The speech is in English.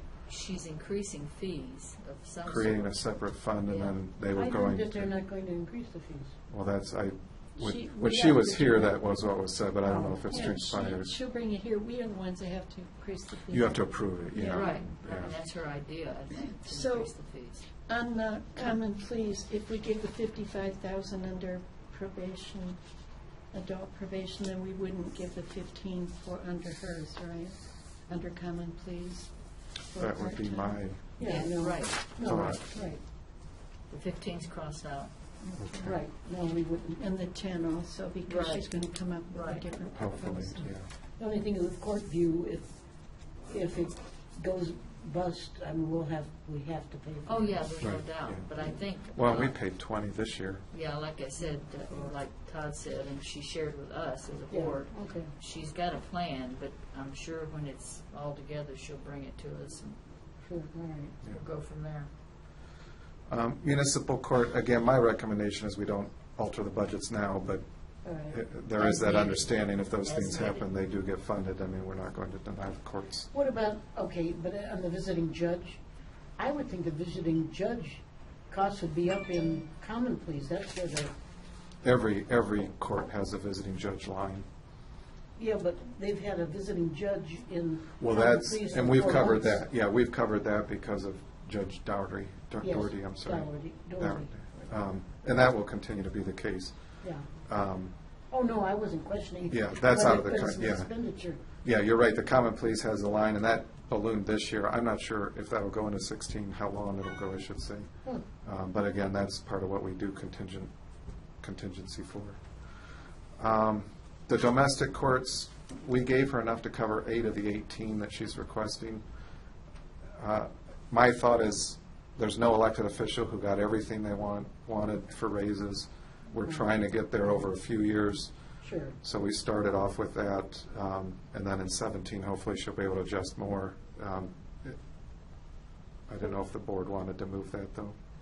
She's increasing fees of some sort. Creating a separate fund and then they were I heard going that they're to. not going to increase the fees. Well, that's, I, She- when when we she have was to do here, that. that was what was said, but I don't know if it's Yeah, transpired. she- She'll bring it here. We are the ones that have to increase the fee. You have to approve it, yeah. Right, I Yeah. mean, that's her idea, I think, to So- increase the fees. On the common pleas, if we give the fifty-five thousand under probation, adult probation, then we wouldn't give the fifteen for under hers, right? Under common pleas. for That would be my part-time. Yeah, no, Right, No, Right. right, the fifteen's crossed out. right. No, we wouldn't. And the ten also, because she's Right. gonna come up with a Right. different hopefully, proposal. yeah. The only thing is with court view, if, if it goes bust, I mean, we'll have, we have to pay for it. Oh, yeah, there's no Right, doubt, yeah. but I think. Well, uh, we paid 20 this year. Yeah, like I said, uh, or like Todd said, and she shared with us as a Yeah, board, okay. she's got a plan, but I'm sure when it's all together, she'll bring it to us and Sure, all right. we'll go from there. Um, Municipal court, again, my recommendation is we don't alter the budgets now, but All right. it- there is that understanding if those As things needed. happen, they do get funded. I mean, we're not going to deny the courts. What about, okay, but on the visiting judge, I would think the visiting judge costs would be up in common pleas. That's where the, Every, every court has a visiting judge line. yeah, but they've had a visiting judge in Well, common that's, pleas and for we've four covered months. that, yeah, we've covered that because of Judge Dougherty, Dou- Yes, Dougherty, I'm sorry. Dougherty, Dougherty. Dougherty. Um, And that will continue to be the case. Yeah. Um, Oh, no, I wasn't questioning. Yeah, that's out of the whether con- it's an yeah. Expenditure. Yeah, you're right, the common pleas has a line, and that ballooned this year. I'm not sure if that'll go into 16, how long it'll go, I should say. Hmm. Um, But again, that's part of what we do contingent, contingency for. Um, The domestic courts, we gave her enough to cover eight of the 18 that she's requesting. Uh, My thought is, there's no elected official who got everything they want, wanted for raises. We're trying to get there over a few years. Sure. So we started off with that, um, and then in 17, hopefully she'll be able to adjust more. Um, it- I don't know if the board wanted to move that, though.